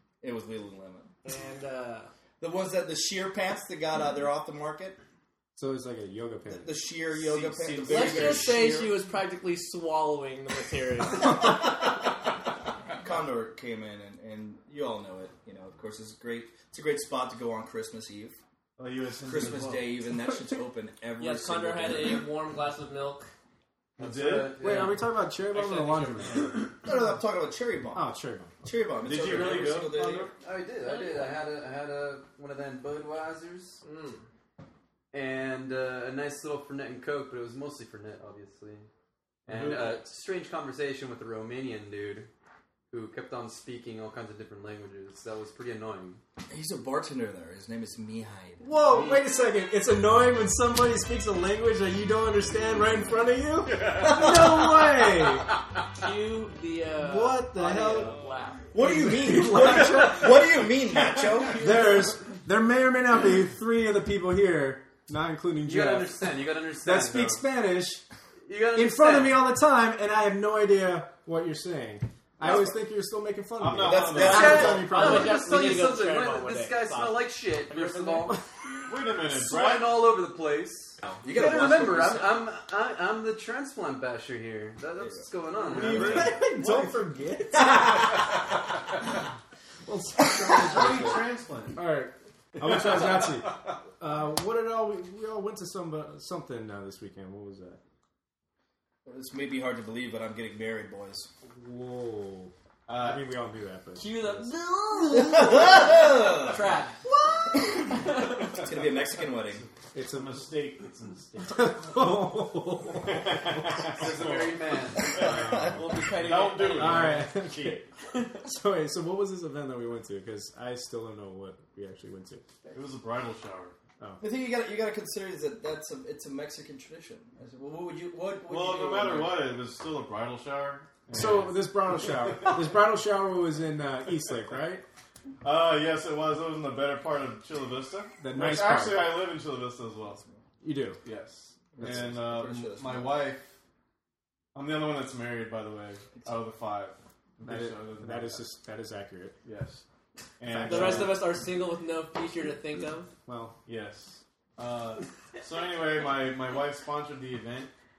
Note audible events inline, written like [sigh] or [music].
It was Lululemon. and uh, The ones that the sheer pants that got out, they're off the market. So it's like a yoga pant. The sheer yoga pants. see, the see, very, let's very just say sheer- [laughs] she was practically swallowing the material. Condor came in, and, and you all know it. You know, of course, it's great. It's a great spot to go on Christmas Eve, Oh, you listened to Christmas the- Day Eve, and that shit's open every. Yes, Condor single had day. a warm glass of milk. You uh, did? Wait, are we talking about cherry bomb Actually, or the I laundry? think room? [laughs] No, no, I'm talking about cherry bomb. Oh, cherry bomb. Cherry bomb. It's Did you open really every go, single day of the Condor? year. Oh, I did. I did. I had a I had a one of them Budweisers Mm. and uh, a nice little Fernet and Coke, but it was mostly Fernet, obviously. Mm-hmm. And a uh, strange conversation with a Romanian dude who kept on speaking all kinds of different languages. That was pretty annoying. He's a bartender there. His name is Mihai. Whoa, wait a second. It's annoying when somebody speaks a language that you don't understand right in front of [laughs] you? No way! Cue the uh, What the audio hell? Laugh. What do you mean? what, do you, [laughs] what do you mean, Nacho? There's, there may or may not be three of the people here, not including You gotta Jeff, understand. You gotta understand. that speak though. Spanish You gotta in front of understand. me all the time, and I have no idea what you're saying. I always think you're still making fun of I'm me. not That's- one of that's- Half those. the Shut time you up. probably- I'll just tell We you need to go something. to Cherry What- Bomb one This day. guy Stop. smelled like shit. First of [laughs] all, Wait a minute, sweating Brad. all over the place. You You gotta watch remember, what I'm you say. I'm I- I'm the transplant basher here. That, that's what's going on. remember? Don't forget. [laughs] well, How do you transplant? All right. I wish I was Nazi. Uh, what did all we, we all went to some something uh, this weekend? What was that? [laughs] This may be hard to believe, but I'm getting married, boys. [laughs] Whoa! I Uh, mean, we all knew that, but Cue the track. It's gonna be a Mexican wedding. it's it's a a. [laughs] Oh. mistake. It's a mistake. all There's a married man. We'll be cutting Don't do it. right. [laughs] Shit. So wait, so what was this event that we went to? Because I still don't know what we actually went to. It was a bridal shower. The thing you got to you got to consider is that that's a it's a Mexican tradition. I said, well, what would you what? Would Well, you no do matter when- what, it was still a bridal shower. So this bridal shower, this bridal shower was in uh, Eastlake, right? Uh, yes, it was. It was in the better part of Chula Vista. The Which nice part. actually, I live in Chula Vista as well. You do. Yes. That's- and uh, pretty sure that's my mine. wife. I'm the only one that's married, by the way, out of the five. I'm That pretty is, sure other than that is just that is accurate. yes. And The rest uh, of us are single with no future to think of. Well, Yes. Uh, so anyway, my, my wife sponsored the event